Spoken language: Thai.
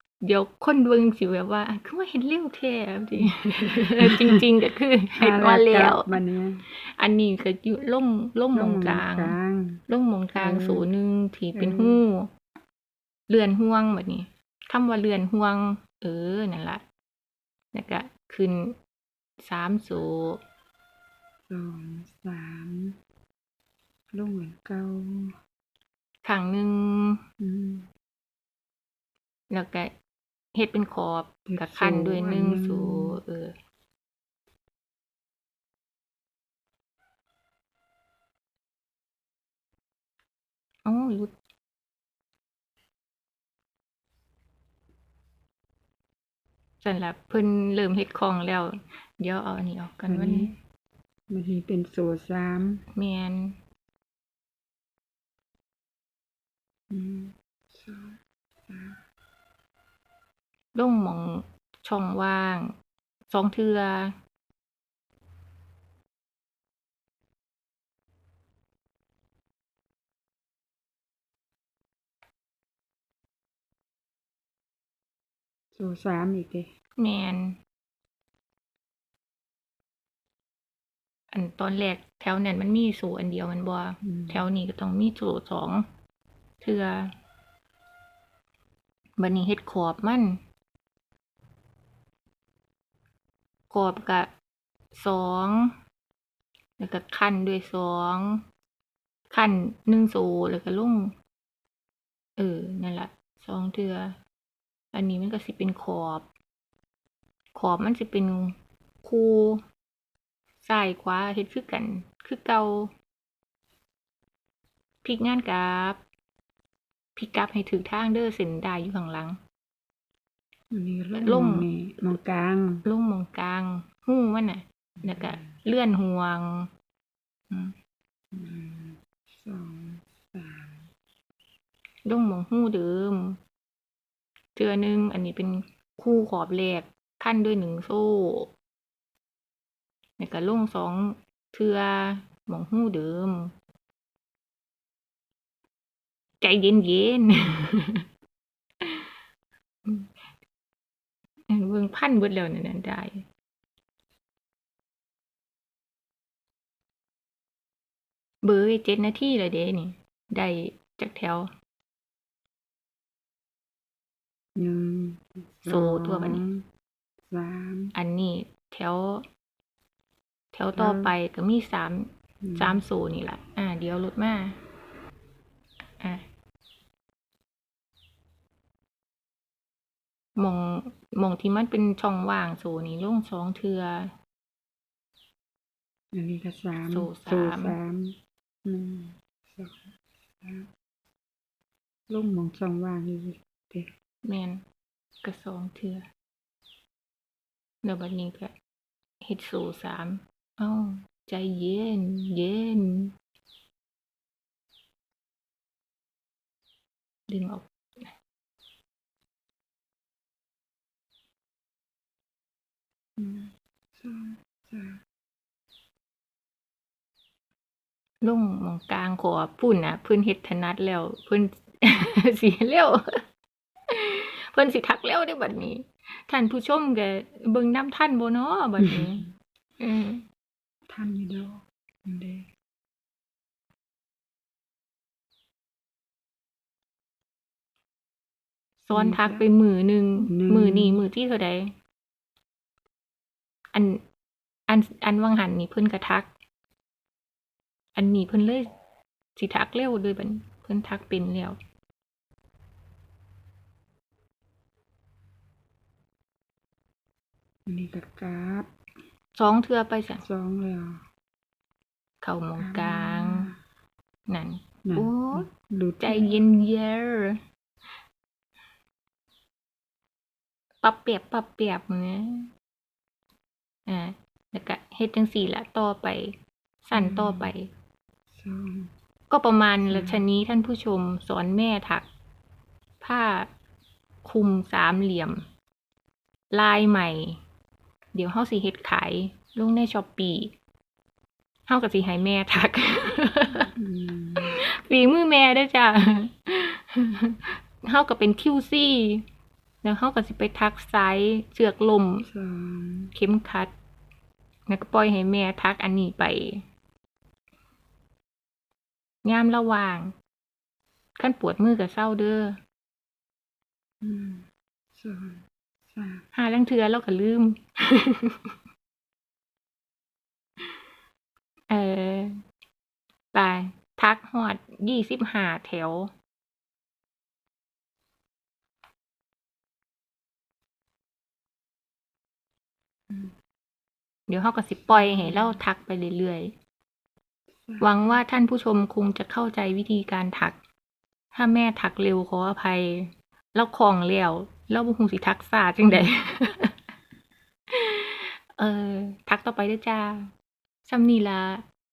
เดี๋ยวคนเบิ่งสิแบบว่าคือว่าเฮ็ดเร็วแท้จริงจริง ๆ ก็คือเฮ็ดมาแล้ววันนี้ อันนี้ก็อยู่ล่มล่มหมองกลางลงล่มหมองกลางเออศูนย์หนึ่งที่เป็นเออหู้เรือนห่วงแบบนี้คำว่าเรือนห่วง เออนั่นละแล้วก็ขึ้นสามโซสองสามลงเหมือนเก่า ข้างหนึ่งอืมแล้วก็เฮ็ดเป็นขอบเฮ็ดกับขั้นด้วยโซ่หนึ่งอันหนึ่งโซเออเอ้าหลุดสำหรับเพิ่นเริ่มเฮ็ดของแล้ว เดี๋ยวเอาอันนี้ออกกันวันนี้ มันนี้เป็นโซสาม แมน อืมสองลงหมอง ช่องว่างสองเทือโซสามอีกเด้แมน อันตอนแรกแถวนั้นมันมีสูอันเดียวมันบ่อืมแถวนี้ก็ต้องมีสูสองเทือบันนี้เฮ็ดขอบมันขอบกะสองแล้วก็ขั้นด้วยสองขั้นหนึ่งสูแล้วก็ลุ่งเออนั่นแหละสองเทืออันนี้มันก็สิเป็นขอบ ขอบมันสิเป็นคูซ้ายขวาเฮ็ดคือกัน คือเกาพลิกงานกราฟ พลิกกราฟให้ถึกทางเด้อเส้นได้อยู่ข้างหลังอันนี้ลงลงมองนี่มองกลางลงหมองกลางหู้มันน่ะแล้วก็เลื่อนห่วงอืมอืมสองสามลงหมองหู้เดิมเทือหนึงอันนี้เป็นคู่ขอบแรกขั้นด้วยหนึ่งโซ่แล้วก็ลงสองเทือหมองหู้เดิม ใจเย็นเย็นๆเบิ่งพันเบิดแล้วนั่นนะได้เบอร์เจ็ดนาทีเลยเด้นี่ ได้จากแถวหนึ่งโซตัวบัดนี้สามอันนี้แถว แถวต่อไปก็มีสามอืสามโซนี่แหละอ่า เดี๋ยวลดมาอะ หมองหมองที่มันเป็นช่องว่างโซนี่ลงสองเทือ อันนี้ก็สามโซ่สามสามหนึ่งสองสามลงมองช่องว่างอีกเด้แมนก็สองเทือแล้วบัดนี้ก็เฮ็ดโซสามเอ้าใจเย็น เย็น ดึงออก องสามลงหมองกลางขอพุ่นนะเพิ่นเฮ็ดถนัดแล้วเพิ่นสิเร็วเพิ่นสิทักแล้วได้อบัดนี้ ท่านผู้ชมก็เบิ่งน้ำท่านบ่เนาะบัดนี้เออท่านอยู่ดอกอันเด้ซ้อนทักไปมือหนึ่งมือนี่มือที่เท่าใด อัน อัน อันวังหันนี่เพิ่นก็ทัก อันนี้เพิ่นเลยสิทักเร็วเลยบัดนี้เพิ่นทักเป็นแล้วอันนี้ก็กราฟสองเทื่อไปซะสองแล้วเข้าหมองกลาง นั่นนั่นโอ้หลุดใจเย็นเย็นปรับเปรียบปรับเปรียบเนี่ย อ่าแล้วก็เฮ็ดจังสี่ละต่อไป สั่นต่อไปสองก็ประมาณอืมละชนี้ท่านผู้ชมสอนแม่ถัก ผ้าคลุมสามเหลี่ยม ลายใหม่ เดี๋ยวเฮาสิเฮ็ดขายลงในช้อปปีเฮาก็สิให้แม่ถักอืมฝีมือแม่เด้วยจ้ะเฮาก็เป็นคิวซี่ แล้วเฮาก็สิไปทักไซส์เชือกลมสองเข็มขัด แล้วก็ปล่อยให้แม่ทักอันนี้ไปยามระหว่างขั้นปวดมือกับเศร้าเด้อหนึ่งสองสามหาลังเทือแล้วก็ลืม เออไปทักหอดยี่สิบห้าแถว เดี๋ยวเขาก็สิปล่อยให้เล่าทักไปเรื่อยๆ หวังว่าท่านผู้ชมคงจะเข้าใจวิธีการถัก ถ้าแม่ถักเร็วขออภัย แล้วของแล้วแล้วบุคงสิทักษาจังใดเออ ทักต่อไปเด้วยจ้าซ้ำนี่ละ